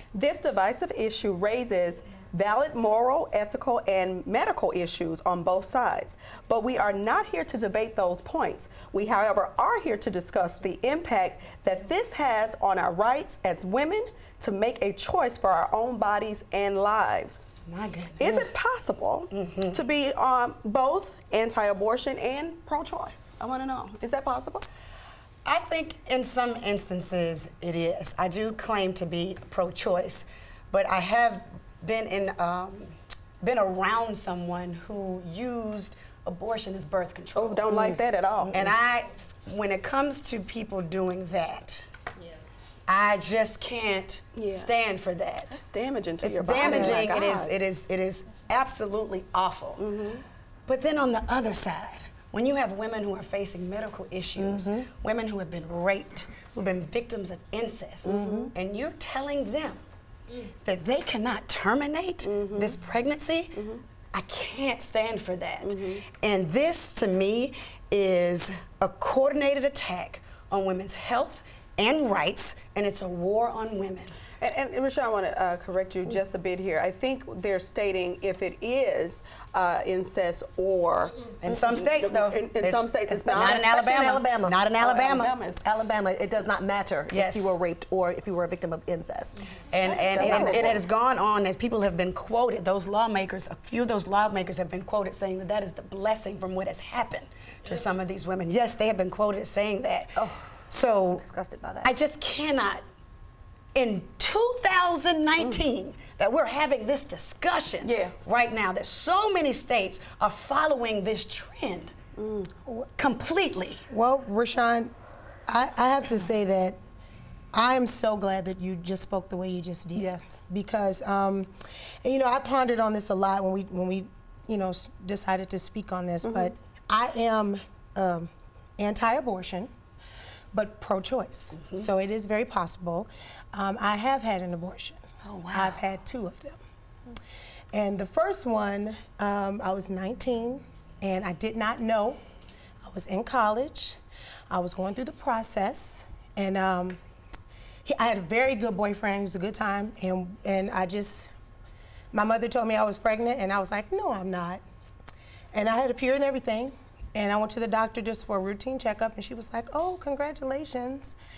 This divisive issue raises valid moral, ethical, and medical issues on both sides. But we are not here to debate those points. We, however, are here to discuss the impact that this has on our rights as women to make a choice for our own bodies and lives. My goodness. Is it possible mm -hmm. to be um, both anti-abortion and pro-choice? I want to know. Is that possible? I think in some instances it is. I do claim to be pro-choice, but I have been in um, been around someone who used abortion as birth control. Oh, don't mm. like that at all. And I, when it comes to people doing that, I just can't yeah. stand for that. That's damaging to it's your body. It's damaging. It is. It is. It is absolutely awful. Mm -hmm. But then on the other side, when you have women who are facing medical issues, mm -hmm. women who have been raped, who've been victims of incest, mm -hmm. and you're telling them that they cannot terminate mm -hmm. this pregnancy, mm -hmm. I can't stand for that. Mm -hmm. And this, to me, is a coordinated attack on women's health and rights, and it's a war on women. And, and Michelle, I want to uh, correct you just a bit here. I think they're stating if it is uh, incest or in some states, though, in, in some states, it's not. Not in Alabama. In Alabama. Not in Alabama. Alabama, Alabama, it does not matter yes. if you were raped or if you were a victim of incest. And and, and it, it has gone on as people have been quoted. Those lawmakers, a few of those lawmakers have been quoted saying that that is the blessing from what has happened to some of these women. Yes, they have been quoted saying that. Oh, so I'm disgusted by that. I just cannot in 2019 mm. that we're having this discussion yes. right now that so many states are following this trend mm. completely. Well, Rashan, I, I have to say that I am so glad that you just spoke the way you just did. Yes. Because, um, and, you know, I pondered on this a lot when we, when we you know, decided to speak on this, mm -hmm. but I am um, anti-abortion but pro-choice. Mm -hmm. So it is very possible. Um, I have had an abortion. Oh, wow. I've had two of them. And the first one, um, I was 19, and I did not know. I was in college. I was going through the process, and um, he, I had a very good boyfriend. It was a good time, and and I just, my mother told me I was pregnant, and I was like, no, I'm not. And I had a period and everything, and I went to the doctor just for a routine checkup, and she was like, oh, congratulations.